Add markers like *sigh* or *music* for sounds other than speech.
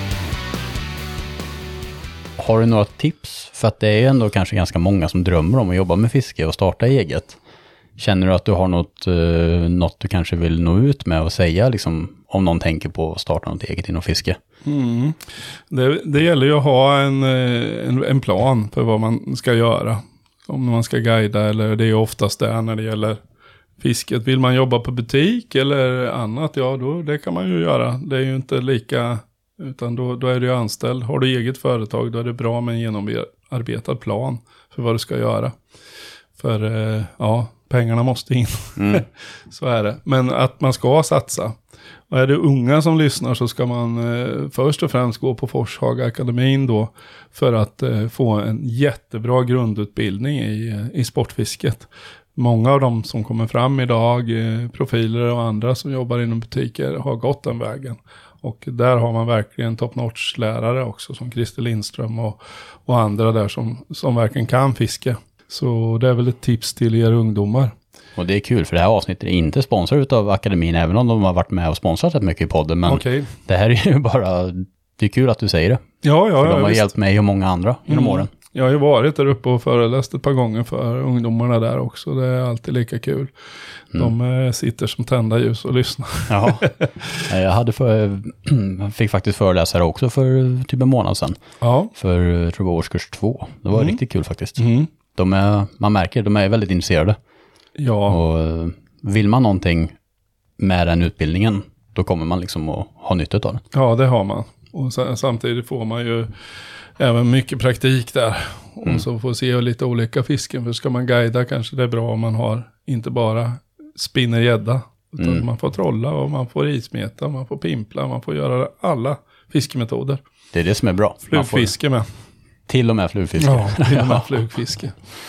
Har du några tips? För att det är ju ändå kanske ganska många som drömmer om att jobba med fiske och starta eget. Känner du att du har något, eh, något du kanske vill nå ut med och säga liksom, om någon tänker på att starta något eget inom fiske? Mm. Det, det gäller ju att ha en, eh, en, en plan för vad man ska göra. Om man ska guida eller det är oftast det när det gäller fisket. Vill man jobba på butik eller annat, ja då det kan man ju göra. Det är ju inte lika, utan då, då är du anställd. Har du eget företag då är det bra med en genomarbetad plan för vad du ska göra. För eh, ja, pengarna måste in. Mm. *laughs* så är det. Men att man ska satsa. Och är det unga som lyssnar så ska man eh, först och främst gå på Forshaga akademin då. För att eh, få en jättebra grundutbildning i, eh, i sportfisket. Många av de som kommer fram idag, eh, profiler och andra som jobbar inom butiker, har gått den vägen. Och där har man verkligen top notch lärare också, som Christer Lindström och, och andra där som, som verkligen kan fiske. Så det är väl ett tips till er ungdomar. Och det är kul för det här avsnittet är inte sponsrat av akademin, även om de har varit med och sponsrat rätt mycket i podden. Men Okej. det här är ju bara, det är kul att du säger det. Ja, ja, För ja, de har visst. hjälpt mig och många andra genom Mm. åren. Jag har ju varit där uppe och föreläst ett par gånger för ungdomarna där också. Det är alltid lika kul. Mm. De eh, sitter som tända ljus och lyssnar. *laughs* Eh, Jag hade för, *clears throat* fick faktiskt föreläsa här också för typ en månad sedan. Ja. För, jag tror var årskurs två. Det var Mm. riktigt kul faktiskt. Mm. De är, man märker, de är väldigt intresserade. Ja. Och eh, vill man någonting med den utbildningen, då kommer man liksom att ha nytta av den. ja, det har man. Och sen, samtidigt får man ju även mycket praktik där. Och Mm. så får se lite olika fisken. För ska man guida kanske det är bra om man har inte bara spinner gädda. Utan Mm. man får trolla och man får ismeta, man får pimpla, man får göra alla fiskemetoder. Det är det som är bra. Flugfiske med. till och med flugfiske. Ja, till och med *laughs* flugfiske.